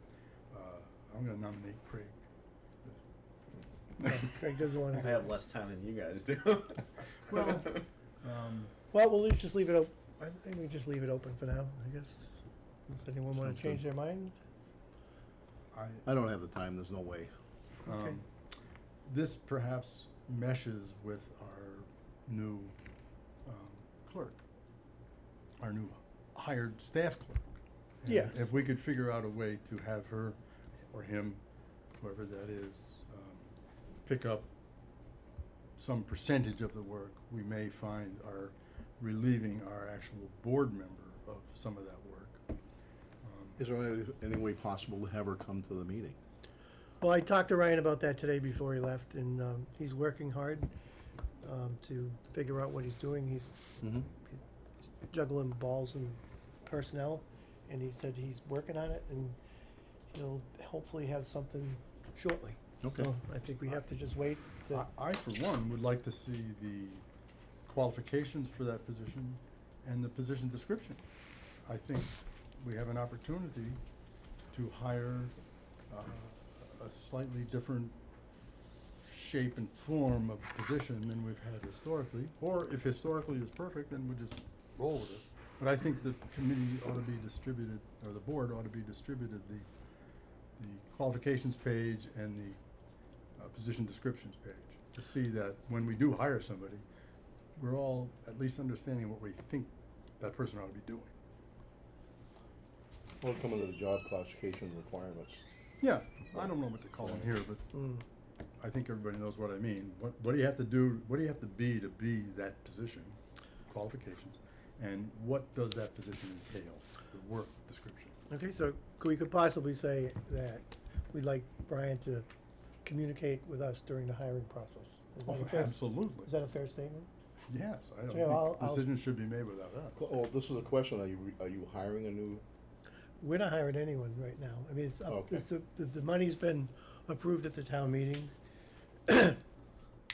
uh, I'm gonna nominate Craig. Oh, Craig doesn't wanna I do have it. less time than you guys do. Well, Um, Well, we'll leave- just leave it op- I think we just leave it open for now, I guess. Does anyone wanna Sounds change good. their mind? I, I don't have the time, there's no way. Okay. um, this perhaps meshes with our new, um, clerk, our new hired staff clerk. And Yes. If we could figure out a way to have her or him, whoever that is, um, pick up some percentage of the work, we may find our relieving our actual board member of some of that work. Um, Is there any, any way possible to have her come to the meeting? Well, I talked to Ryan about that today before he left, and um, he's working hard um, to figure out what he's doing. He's Mm-hmm. juggling balls and personnel, and he said he's working on it, and he'll hopefully have something shortly. Okay. Uh, So I think we have to just wait. To, I, I, for one, would like to see the qualifications for that position and the position description. I think we have an opportunity to hire uh, a slightly different shape and form of position than we've had historically, or if historically is perfect, then we just roll with it. But I think the committee ought to be distributed, or the board ought to be distributed, the, the qualifications page and the uh, position descriptions page, to see that when we do hire somebody, we're all at least understanding what we think that person ought to be doing. Well, come under the job classification requirements. Yeah, I don't know what to call them here, but Mm. I think everybody knows what I mean. What, what do you have to do, what do you have to be to be that position, qualifications? And what does that position entail, the work description? Okay, so c- we could possibly say that we'd like Brian to communicate with us during the hiring process. Is that Oh, a fair, absolutely. Is that a fair statement? Yes, I So I'll- don't think I'll- decisions should be made without that. Well, oh, this is a question, are you, re- are you hiring a new, We're not hiring anyone right now. I mean, it's up, Okay. it's, the, the- the money's been approved at the town meeting.